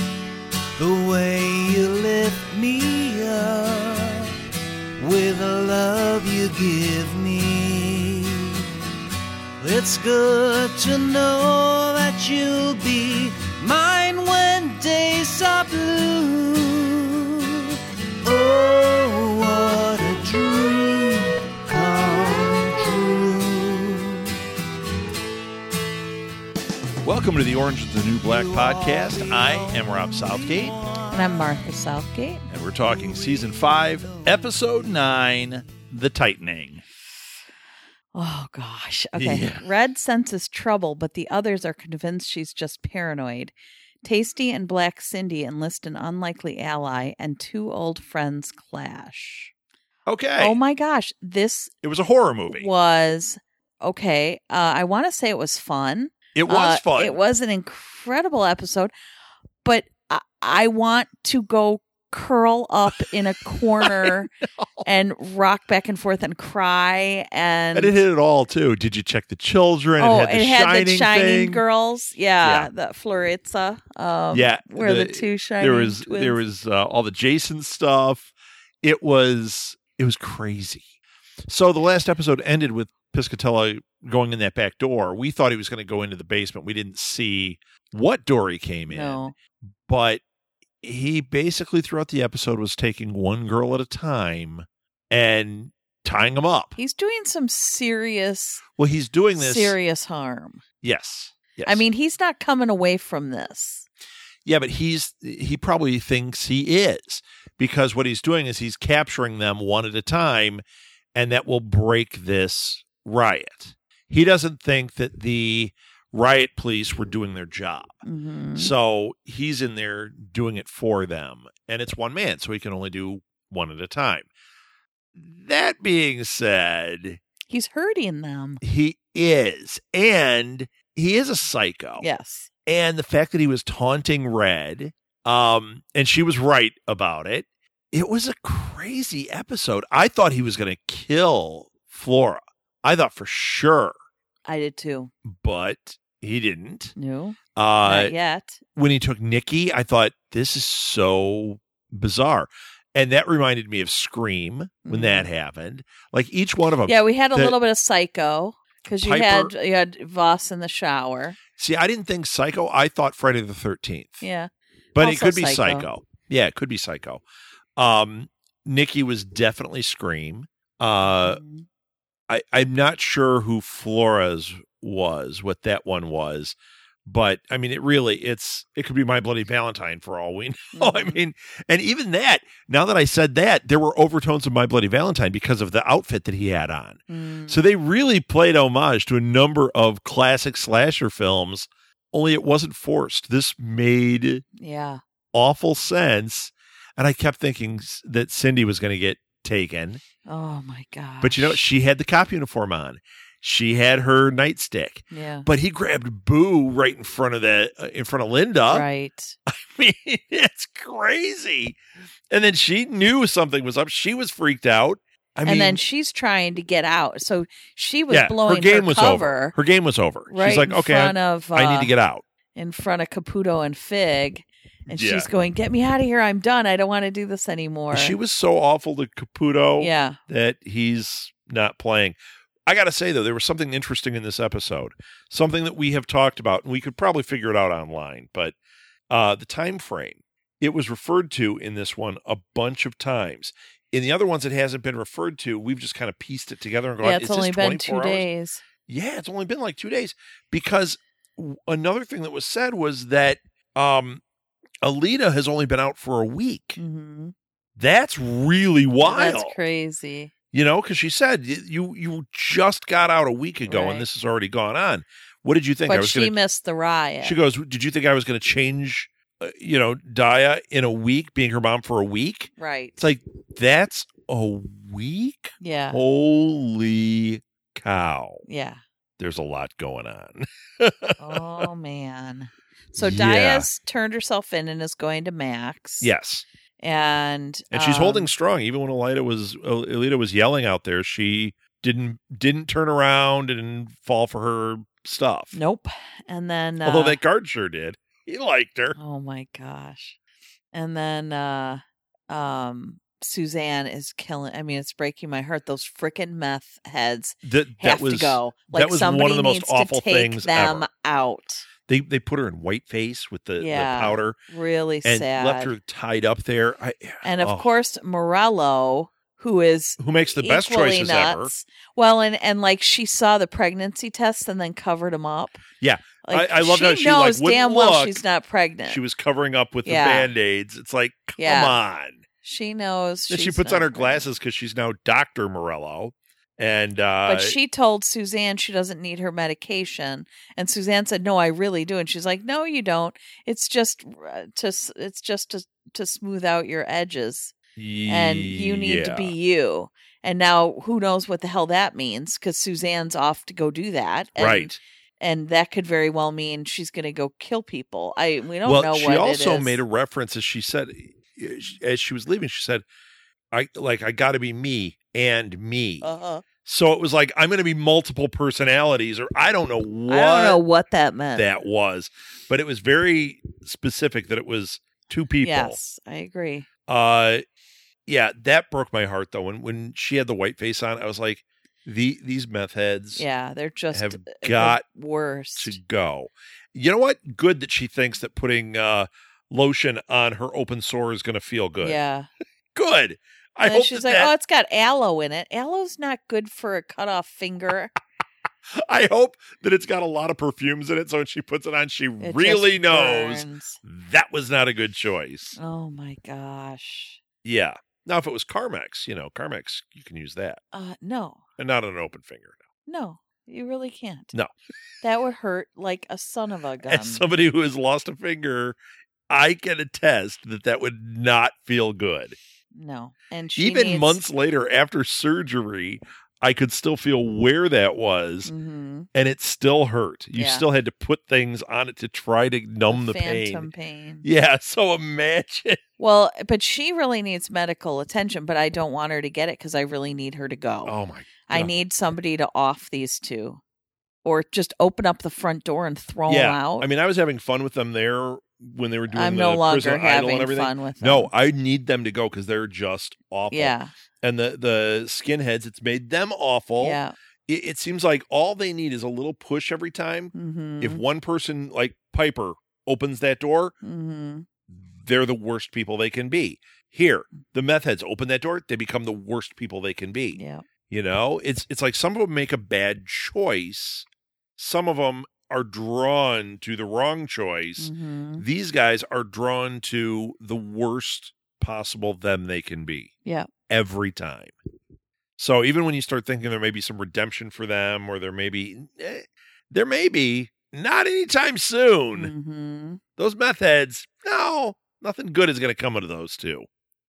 The way you lift me up with the love you give me. It's good to know that you'll be mine when days are blue. Oh, what a dream come true. Welcome to the Orange is the New Black podcast. I am Rob Southgate, And I'm Martha Southgate. and we're talking season five, episode nine, The Tightening. Oh gosh. Okay. Yeah. Red senses trouble, but the others are convinced she's just paranoid. Tasty and Black Cindy enlist an unlikely ally, and two old friends clash. Okay. Oh my gosh. This it was a horror movie. was okay. Uh, I want to say it was fun. it was Uh, fun. It was an incredible episode, but I, I want to go curl up in a corner and rock back and forth and cry and. and it hit it all, too. Did you check the children? Oh, it had the shining, thing. girls, Yeah. yeah, the Floritza, um, Yeah, where the, the- two shining There was twins. there was uh, all the Jason stuff. It was it was crazy. So the last episode ended with Piscatella going in that back door. We thought he was going to go into the basement. We didn't see what door he came in. no, but he basically throughout the episode was taking one girl at a time and tying them up. he's doing some serious, Well, he's doing this. serious harm. Yes. Yes. I mean, he's not coming away from this. yeah, but he's he probably thinks he is because what he's doing is he's capturing them one at a time, and that will break this riot. He doesn't think that the riot police were doing their job. Mhm. So he's in there doing it for them, and it's one man, so he can only do one at a time. That being said, He's hurting them. he is, and he is a psycho. Yes, And the fact that he was taunting Red, um, and she was right about it, it was a crazy episode. I thought he was going to kill Flora. I thought for sure, I did too. but he didn't. No, Uh, not yet. when he took Nikki, I thought this is so bizarre. And that reminded me of Scream when Mhm. that happened. Like each one of them. Yeah, we had a the- little bit of psycho because you Piper- had you had Voss in the shower. See, I didn't think Psycho. I thought Friday the 13th. Yeah, but it also could be psycho. Psycho. Yeah, it could be Psycho. Um, Nikki was definitely Scream. Uh, Mhm. I, I'm not sure who Flora's was, what that one was. But I mean, it really, it's, it could be My Bloody Valentine for all we know. Oh, I Mhm. mean, and even that, now that I said that, there were overtones of My Bloody Valentine because of the outfit that he had on. Mm. So they really played homage to a number of classic slasher films, only it wasn't forced. This made yeah, awful sense. And I kept thinking s- that Cindy was going to get taken. oh my god. But you know, what? she had the cop uniform on, she had her nightstick. yeah, But he grabbed Boo right in front of the uh, in front of Linda. right. I mean, it's crazy. And then she knew something was up. She was freaked out. I mean, and then she's trying to get out. So she was yeah, blowing her game was over. cover Her game was over. right She's like, in okay, front I, of uh, I need to get out. in front of Caputo and Fig, and Yeah. she's going, "Get me out of here! I'm done. I don't want to do this anymore." She was so awful to Caputo uh, yeah, that he's not playing. I got to say, though, there was something interesting in this episode, something that we have talked about, and we could probably figure it out online, but uh, the time frame. It was referred to in this one a bunch of times. In the other ones, it hasn't been referred to. We've just kind of pieced it together and gone, yeah. It's "Is this only been 24 two hours?" days. yeah it's only been like two days because w- another thing that was said was that um alita has only been out for a week Mm-hmm. that's really wild That's crazy. you know because she said y- you you just got out a week ago Right. and this has already gone on what did you think i But was she gonna missed the riot. she goes did you think i was gonna change uh, you know daya in a week being her mom for a week right. it's like that's a week Yeah. holy cow Yeah. there's a lot going on Oh man. So Yeah. Dias turned herself in and is going to Max. yes and And she's um, holding strong. Even when Elita was El- Elita was yelling out there, she didn't didn't turn around and fall for her stuff. Nope. And then Although uh, that guard sure did. He liked her. Oh my gosh. And then uh um Suzanne is killing I mean it's breaking my heart those freaking meth heads That have that was to go. that Like was one of somebody the most needs awful to take things them ever. out. they they put her in whiteface with the, Yeah. the powder Really and sad. left her tied up there. I, and of oh, course Morello who is who makes the best equally choices ever? nuts. Well, and and like she saw the pregnancy test and then covered him up. Yeah. Like, I- I love she how she, like, knows wouldn't damn well look. she's not pregnant. She was covering up with Yeah. the band aids. It's like, come Yeah. on. she knows. Then she she's puts not on her pregnant. glasses because she's now Doctor Morello, and uh, But she told Suzanne she doesn't need her medication, and Suzanne said, "No, I really do." And she's like, "No, you don't. It's just uh, to s- it's just to to smooth out your edges, and you need to yeah. be you." And now who knows what the hell that means? Because Suzanne's off to go do that, and, right. And that could very well mean she's going to go kill people. I we don't well, know. she what it also is. made a reference as she said, eh, as she was leaving, she said, "I like I got to be me and me." Uh-huh. so it was like I'm going to be multiple personalities, or I don't know what I don't know what that meant. that was, but it was very specific that it was two people. Yes, I agree. Uh yeah, that broke my heart though. When when she had the white face on, I was like, the these meth heads Yeah, uh, they're just have the got worst. to go. You know what? Good that she thinks that putting uh lotion on her open sore is gonna feel good. Yeah. Good. I and then hope she's that like, "Oh, that, it's got aloe in it. Aloe's not good for a cut off finger. "Oh, I hope that it's got a lot of perfumes in it, so when she puts it on, she It really just knows burns. that was not a good choice. Oh my gosh. Yeah. Now if it was Carmex, you know, Carmex, you can use that. Uh, no, And not on an open finger. no, you really can't. No. that would hurt like a son of a gun. as somebody who has lost a finger, I can attest that that would not feel good. no, and she Even needs- months later, after surgery, I could still feel where that was, Mhm. and it still hurt. You Yeah. still had to put things on it to try to numb the, pain. phantom pain. Yeah, so imagine. Well, but she really needs medical attention. But I don't want her to get it because I really need her to go. Oh my! I yeah. need somebody to off these two, or just open up the front door and throw them Yeah, out. I mean, I was having fun with them there when they were doing. I'm the no Prisoner longer Idol and having everything. fun with them. No, I need them to go because they're just awful. yeah, and the the skinheads, it's made them awful. yeah. it, it seems like all they need is a little push every time. Mm-hmm. If one person like Piper opens that door, mm-hmm. they're the worst people they can be. Here, the meth heads open that door, they become the worst people they can be. yeah, You know, it's it's like some of them make a bad choice. Some of them are drawn to the wrong choice. mm-hmm. These guys are drawn to the worst possible them they can be. Yeah. Every time. So even when you start thinking there may be some redemption for them or there may be, eh, there may be, not anytime soon. Mm-hmm. Those meth heads, no, nothing good is going to come out of those two.